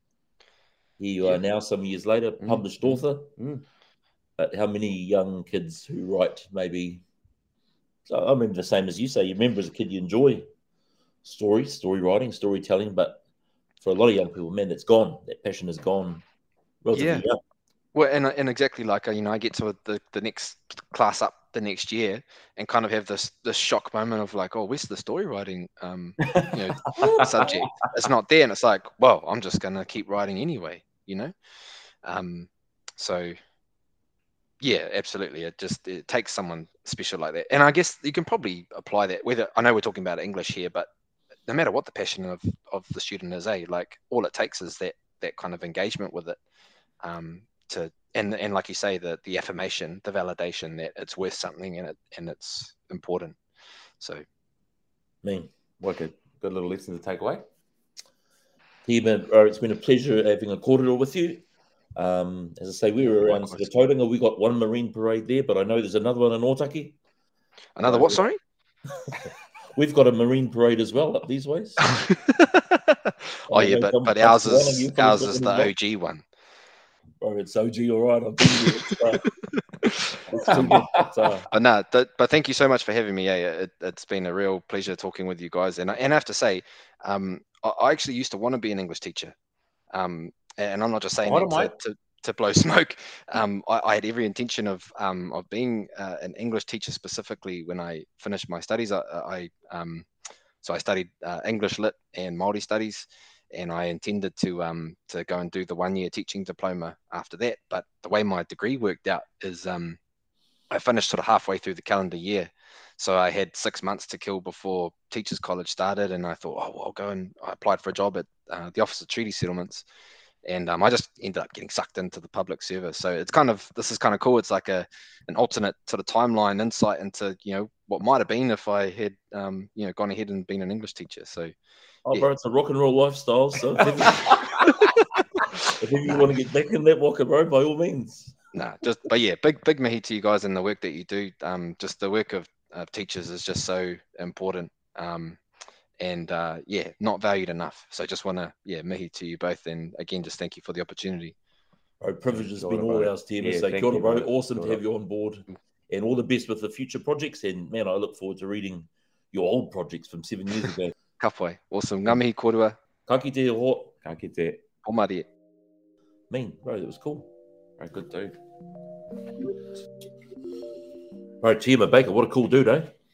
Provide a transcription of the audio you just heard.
Here you are now, some years later, published author. Mm. But how many young kids who write maybe? So I remember the same as you say. You remember as a kid, you enjoy story, story writing, storytelling. But for a lot of young people, man, it's gone. That passion is gone. Relatively Yeah. young. Well, and and exactly like uh, you know, I get to the the next class up the next year and kind of have this this shock moment of like, oh, where's the story writing um you know subject? It's not there, and it's like, well, I'm just gonna keep writing anyway, you know. Um, so yeah, absolutely. It just it takes someone special like that, and I guess you can probably apply that. Whether I know we're talking about English here, but no matter what the passion of of the student is, eh, like all it takes is that that kind of engagement with it. Um, to and and like you say the the affirmation the validation that it's worth something and it and it's important so Man, Wicked. Good little lesson to take away. Tima, bro, it's been a pleasure having a corridor with you. Um, as I say, we were around Likewise. Saratoga. We got one Marine parade there, but I know there's another one in Otaki. another what sorry We've got a Marine parade as well up these ways. oh yeah but but ours is ours is the og one Bro, it's OG, all right. I'll give you it. It's, uh, it's too good. It's, uh, but no th- but thank you so much for having me yeah it, it's been a real pleasure talking with you guys and I, and I have to say um I, I actually used to want to be an english teacher um and i'm not just saying Why that don't I? to, to, to blow smoke um I, I had every intention of um of being uh, an english teacher specifically when i finished my studies i, I um so i studied uh, english lit and maori studies and I intended to um, to go and do the one year teaching diploma after that. But the way my degree worked out is um, I finished sort of halfway through the calendar year. So I had six months to kill before Teachers College started. And I thought, oh, well, I'll go and I applied for a job at uh, the Office of Treaty Settlements. And um, I just ended up getting sucked into the public service. So it's kind of, this is kind of cool. It's like a, an alternate sort of timeline insight into, you know, what might have been if I had, um, you know, gone ahead and been an English teacher. So oh, Yeah. bro, it's a rock and roll lifestyle. So if you, if you want to get back in that walker, bro, by all means. Nah, just but yeah, big big mahi to you guys and the work that you do. Um, just the work of, of teachers is just so important. Um, and uh, yeah, not valued enough. So just want to yeah, mahi to you both, and again, just thank you for the opportunity. Bro, privilege has Kia been ora, all bro. ours, Tim. Yeah, so, thank kia ora, you, bro. brother. Awesome Kia to ora. have you on board and all the best with the future projects. And, man, I look forward to reading your old projects from seven years ago. Kapoi, awesome. Ngā mihi korua, Ka kite ho. Can't get that. pomare. Man, bro, that was cool. Right, good dude. Bro, Tima Baker, what a cool dude, eh?